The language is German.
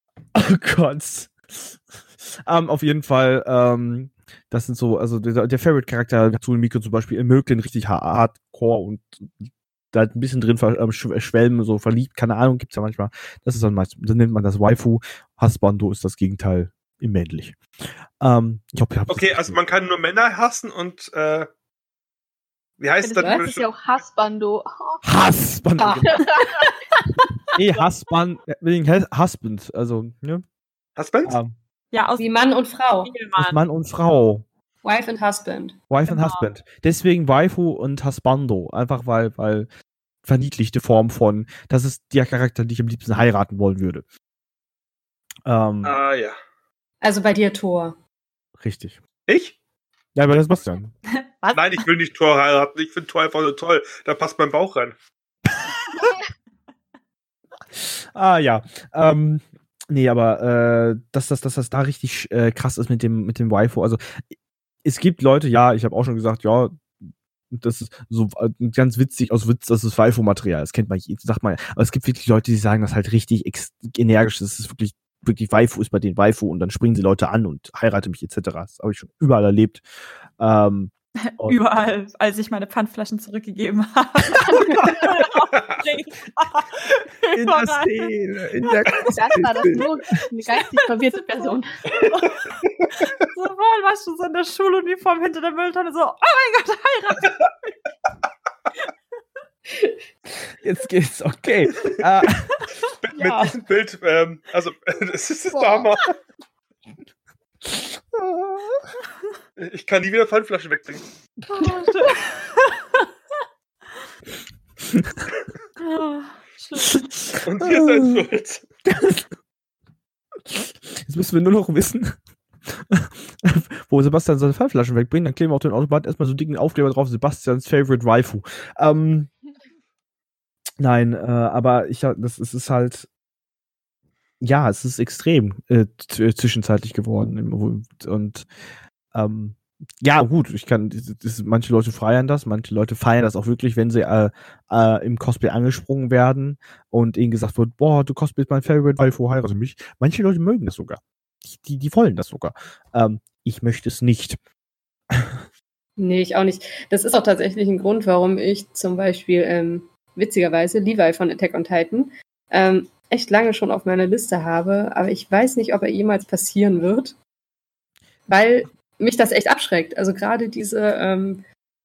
oh Gott. Ähm, auf jeden Fall, ähm, das sind so, also der, der Favorite-Charakter, Hatsune Miku zum Beispiel, er mögt den richtig ha- hardcore und da ein bisschen drin ähm, schw- schwelmen, so verliebt, keine Ahnung, gibt's ja manchmal. Das ist dann meist, dann nennt man das Waifu. Husbando ist das Gegenteil im männlich. Ähm, ich hoffe, ihr habt Okay, also man kann nur Männer hassen und äh, wie heißt Das das? ist ja auch Hassbando. Oh, Husband. Ah. genau. Nee, Husband, äh, wegen Hus- Husband, also, ne? Husband? Ähm, ja, aus Wie Mann und Frau. aus. Mann und Frau. Wife and Husband. Wife Genau. and Husband. Deswegen Waifu und Husbando. Einfach weil, weil verniedlichte Form von, das ist der Charakter, den ich am liebsten heiraten wollen würde. Ähm, Ah ja. Also bei dir Thor. richtig. Ich? Ja, aber das passt dann. Was? Nein, ich will nicht Thor heiraten. Ich finde Thor einfach so toll. Da passt mein Bauch rein. Ah ja. Ähm, nee, aber äh, dass, das, dass das da richtig äh, krass ist mit dem, mit dem Waifu. Also es gibt Leute, ja, ich habe auch schon gesagt, ja, das ist so äh, ganz witzig aus Witz, das ist Waifu-Material. Das kennt man, sagt man. Aber es gibt wirklich Leute, die sagen das halt richtig energisch. Das ist wirklich, wirklich Waifu ist bei denen Waifu und dann springen sie Leute an und heirate mich etc. Das habe ich schon überall erlebt. Ähm, und- Überall, als ich meine Pfandflaschen zurückgegeben habe. in der Szene, in der Das war das nur eine geistig verwirrte Person. Sowohl warst du so in der Schuluniform hinter der Mülltonne so, oh mein Gott, heiraten. Jetzt geht's, okay. äh, Mit, Ja. mit diesem Bild, ähm, also das ist das Boah. Ich kann nie wieder Pfandflaschen wegbringen. Oh. Und ihr seid schuld. Jetzt müssen wir nur noch wissen, wo Sebastian seine Pfandflaschen wegbringt. Dann kleben wir auf den Automat erstmal so dicken Aufkleber drauf, Sebastians Favorite Waifu. Ähm, Nein, äh, aber ich das es ist halt ja, es ist extrem äh, zwischenzeitlich geworden und ähm, ja, gut, ich kann, das, manche Leute feiern das, manche Leute feiern das auch wirklich, wenn sie äh, äh, im Cosplay angesprungen werden und ihnen gesagt wird, boah, du cosplayst mein Favorite, weil du heirate mich. Manche Leute mögen das sogar. Die, die, die wollen das sogar. Ähm, ich möchte es nicht. Nee, ich auch nicht. Das ist auch tatsächlich ein Grund, warum ich zum Beispiel ähm, witzigerweise Levi von Attack on Titan ähm, echt lange schon auf meiner Liste habe, aber ich weiß nicht, ob er jemals passieren wird, weil mich das echt abschreckt. Also gerade diese, ähm,